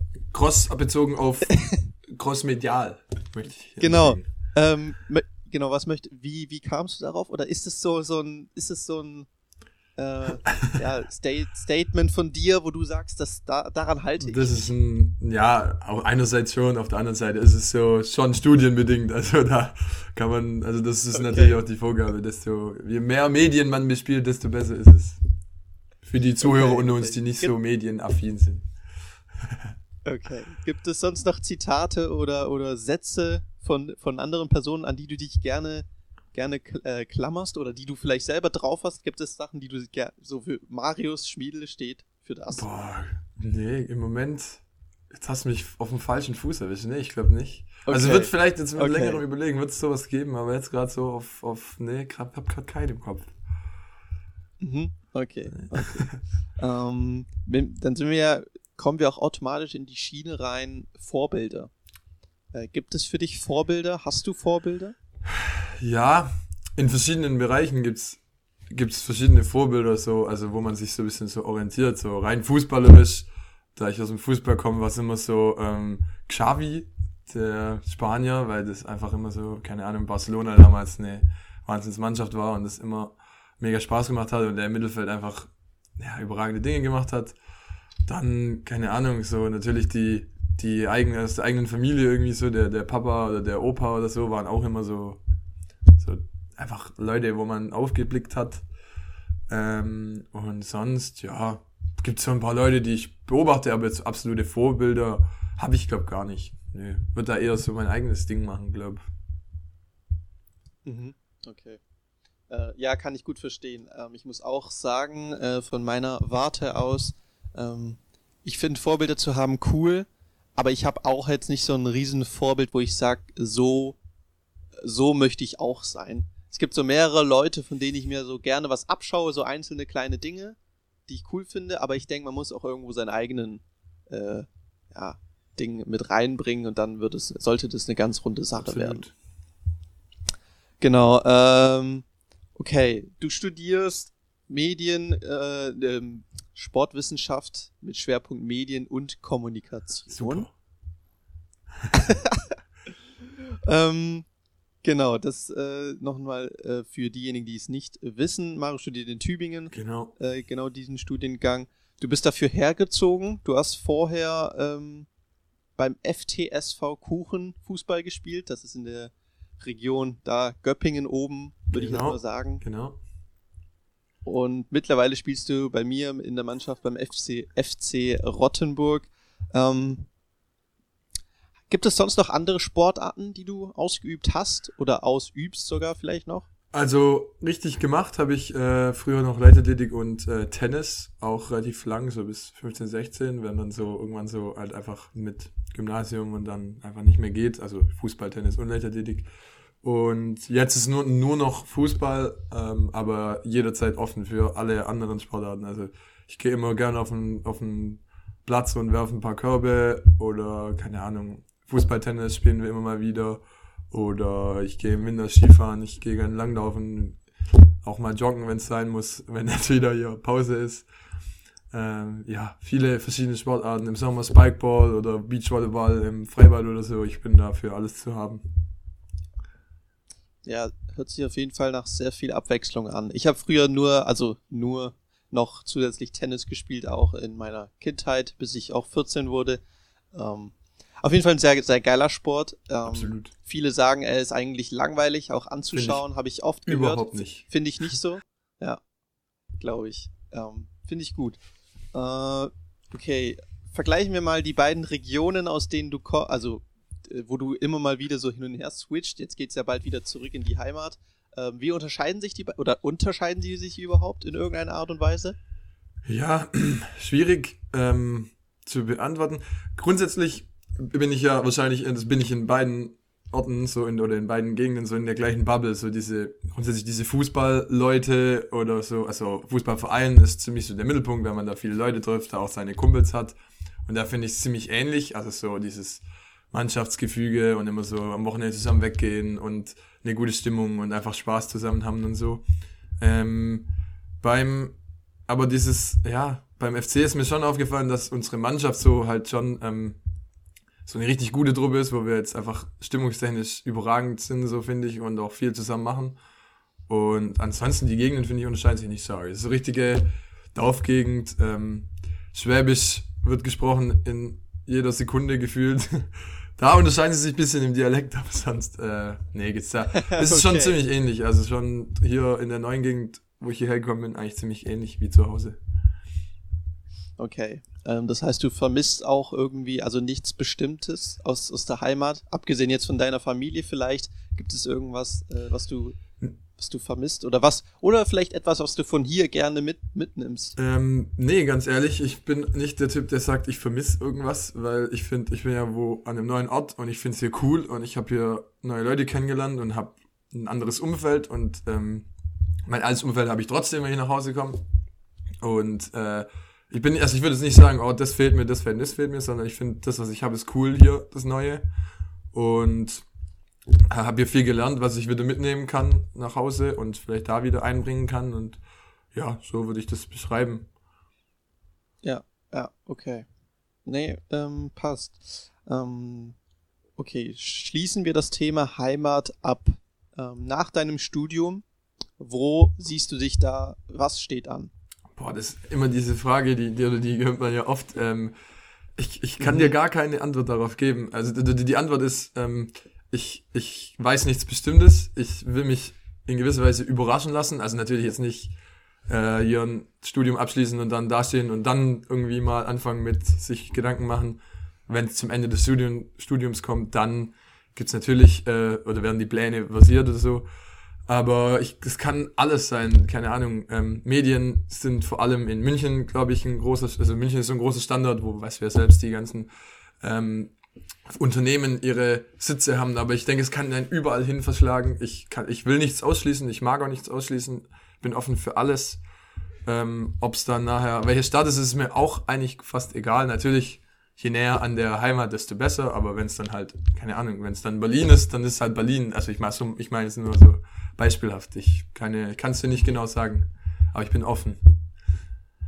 Cross bezogen auf crossmedial, möchte ich. Genau. Ähm, genau, was möchte, wie, wie kamst du darauf? Oder ist es so, so ein, ist es so ein, äh, ja, State, Statement von dir, wo du sagst, dass da, daran halte ich. Das ist ein, ja, einerseits schon, auf der anderen Seite ist es so schon studienbedingt. Also da kann man, also das ist okay. natürlich auch die Vorgabe, desto, je mehr Medien man bespielt, desto besser ist es. Für die Zuhörer okay, unter uns, die nicht Gibt so medienaffin sind. Okay. Gibt es sonst noch Zitate oder, oder Sätze von, von anderen Personen, an die du dich gerne gerne äh, klammerst oder die du vielleicht selber drauf hast? Gibt es Sachen, die du so für Marius Schmiedel steht für das? Boah, nee, im Moment. Jetzt hast du mich auf dem falschen Fuß erwischt. Nee, ich glaube nicht. Also okay. Also wird vielleicht jetzt mit okay. längerem Überlegen, wird es sowas geben, aber jetzt gerade so auf, auf, nee, grad, hab gerade keinen im Kopf. Mhm, okay. okay. ähm, dann sind wir ja, kommen wir auch automatisch in die Schiene rein, Vorbilder. Äh, gibt es für dich Vorbilder? Hast du Vorbilder? Ja, in verschiedenen Bereichen gibt's gibt's verschiedene Vorbilder, so, also wo man sich so ein bisschen so orientiert, so rein fußballerisch, da ich aus dem Fußball komme, war es immer so ähm, Xavi, der Spanier, weil das einfach immer so, keine Ahnung, Barcelona damals eine Wahnsinnsmannschaft war und das immer mega Spaß gemacht hat und der im Mittelfeld einfach ja, überragende Dinge gemacht hat. Dann, keine Ahnung, so natürlich die, die eigene, aus der eigenen Familie irgendwie so, der, der Papa oder der Opa oder so, waren auch immer so einfach Leute, wo man aufgeblickt hat. Ähm, und sonst, ja, gibt es so ein paar Leute, die ich beobachte, aber jetzt absolute Vorbilder habe ich, glaube gar nicht. Nee, wird da eher so mein eigenes Ding machen, glaube Mhm. Okay. Äh, ja, kann ich gut verstehen. Ähm, ich muss auch sagen, äh, von meiner Warte aus, ähm, ich finde Vorbilder zu haben cool, aber ich habe auch jetzt nicht so ein riesen Vorbild, wo ich sage, so, so möchte ich auch sein. Es gibt so mehrere Leute, von denen ich mir so gerne was abschaue, so einzelne kleine Dinge, die ich cool finde, aber ich denke, man muss auch irgendwo seinen eigenen äh, ja, Ding mit reinbringen und dann wird es, sollte das eine ganz runde Sache Absolut. werden. Genau, ähm, okay, du studierst Medien, äh, ähm, Sportwissenschaft mit Schwerpunkt Medien und Kommunikation. ähm, genau, das äh, nochmal äh, für diejenigen, die es nicht wissen. Mario studiert in Tübingen. Genau. Äh, genau diesen Studiengang. Du bist dafür hergezogen. Du hast vorher ähm, beim FTSV Kuchen Fußball gespielt. Das ist in der Region da Göppingen oben, würde genau. ich jetzt genau. mal sagen. Genau. Und mittlerweile spielst du bei mir in der Mannschaft beim FC, FC Rottenburg. Ähm, gibt es sonst noch andere Sportarten, die du ausgeübt hast oder ausübst sogar vielleicht noch? Also richtig gemacht habe ich äh, früher noch Leichtathletik und äh, Tennis, auch relativ lang, so bis 15, 16, wenn dann so irgendwann so halt einfach mit Gymnasium und dann einfach nicht mehr geht, also Fußball, Tennis und Leichtathletik. Und jetzt ist nur, nur noch Fußball, ähm, aber jederzeit offen für alle anderen Sportarten. Also ich gehe immer gerne auf den, auf den Platz und werfe ein paar Körbe oder keine Ahnung, Fußball, Tennis spielen wir immer mal wieder. Oder ich gehe im Winter Skifahren, ich gehe gerne langlaufen, auch mal joggen, wenn es sein muss, wenn jetzt wieder hier Pause ist. Ähm, ja, viele verschiedene Sportarten. Im Sommer Spikeball oder Beachvolleyball, im Freiball oder so. Ich bin da für alles zu haben. Ja, hört sich auf jeden Fall nach sehr viel Abwechslung an. Ich habe früher nur, also nur noch zusätzlich Tennis gespielt, auch in meiner Kindheit, bis ich auch 14 wurde. Ähm, auf jeden Fall ein sehr, sehr geiler Sport. Ähm, Absolut. Viele sagen, er ist eigentlich langweilig, auch anzuschauen, habe ich oft gehört. Überhaupt nicht. Finde ich nicht so. Ja, glaube ich. Ähm, Finde ich gut. Äh, okay, vergleichen wir mal die beiden Regionen, aus denen du kommst, also äh, wo du immer mal wieder so hin und her switcht. Jetzt geht es ja bald wieder zurück in die Heimat. Ähm, wie unterscheiden sich die oder unterscheiden sie sich überhaupt in irgendeiner Art und Weise? Ja, schwierig ähm, zu beantworten. Grundsätzlich bin ich ja wahrscheinlich, das bin ich in beiden Orten so in, oder in beiden Gegenden so in der gleichen Bubble, so diese, grundsätzlich diese Fußballleute oder so, also Fußballverein ist ziemlich so der Mittelpunkt, wenn man da viele Leute trifft, da auch seine Kumpels hat. Und da finde ich es ziemlich ähnlich, also so dieses Mannschaftsgefüge und immer so am Wochenende zusammen weggehen und eine gute Stimmung und einfach Spaß zusammen haben und so. Ähm, beim, aber dieses, ja, beim FC ist mir schon aufgefallen, dass unsere Mannschaft so halt schon ähm, so eine richtig gute Truppe ist, wo wir jetzt einfach stimmungstechnisch überragend sind, so finde ich, und auch viel zusammen machen. Und ansonsten die Gegenden, finde ich, unterscheiden sich nicht so. Es ist so richtige Dorfgegend. Ähm, Schwäbisch wird gesprochen in jeder Sekunde gefühlt. Da unterscheiden sie sich ein bisschen im Dialekt, aber sonst, äh, nee, geht's da. Es ist okay. schon ziemlich ähnlich. Also schon hier in der neuen Gegend, wo ich hierher gekommen bin, eigentlich ziemlich ähnlich wie zu Hause. Okay. Ähm, das heißt, du vermisst auch irgendwie, also nichts Bestimmtes aus, aus der Heimat, abgesehen jetzt von deiner Familie vielleicht. Gibt es irgendwas, äh, was du was du vermisst oder was oder vielleicht etwas, was du von hier gerne mit mitnimmst? Ähm, nee, ganz ehrlich, ich bin nicht der Typ, der sagt, ich vermisse irgendwas, weil ich finde, ich bin ja wo an einem neuen Ort und ich finde es hier cool und ich habe hier neue Leute kennengelernt und habe ein anderes Umfeld und ähm, mein altes Umfeld habe ich trotzdem, wenn ich nach Hause komme und äh, ich bin, also ich würde jetzt nicht sagen, oh, das fehlt mir, das fehlt, das fehlt mir, sondern ich finde, das, was ich habe, ist cool hier, das Neue und habe hier viel gelernt, was ich wieder mitnehmen kann nach Hause und vielleicht da wieder einbringen kann. Und ja, so würde ich das beschreiben. Ja, ja, okay. Nee, ähm, passt. Ähm, okay, schließen wir das Thema Heimat ab. Ähm, nach deinem Studium, wo siehst du dich da? Was steht an? Boah, das ist immer diese Frage, die, die, die hört man ja oft. Ähm, ich, ich kann mhm. dir gar keine Antwort darauf geben. Also die, die Antwort ist, ähm, ich, ich weiß nichts Bestimmtes. Ich will mich in gewisser Weise überraschen lassen. Also natürlich jetzt nicht äh, hier ein Studium abschließen und dann dastehen und dann irgendwie mal anfangen mit sich Gedanken machen. Wenn es zum Ende des Studium, Studiums kommt, dann gibt's natürlich, äh, oder werden die Pläne versiert oder so. Aber ich, das kann alles sein, keine Ahnung. Ähm, Medien sind vor allem in München, glaube ich, ein großes, also München ist so ein großes Standard, wo, weiß wer selbst, die ganzen ähm, Unternehmen ihre Sitze haben. Aber ich denke, es kann einen überall hin verschlagen. Ich, kann, ich will nichts ausschließen, ich mag auch nichts ausschließen, bin offen für alles. Ähm, Ob es dann nachher, welche Stadt ist, ist mir auch eigentlich fast egal. Natürlich je näher an der Heimat, desto besser. Aber wenn es dann halt, keine Ahnung, wenn es dann Berlin ist, dann ist es halt Berlin. Also ich meine ich meine es nur so beispielhaft. Ich keine, kannst du nicht genau sagen, aber ich bin offen.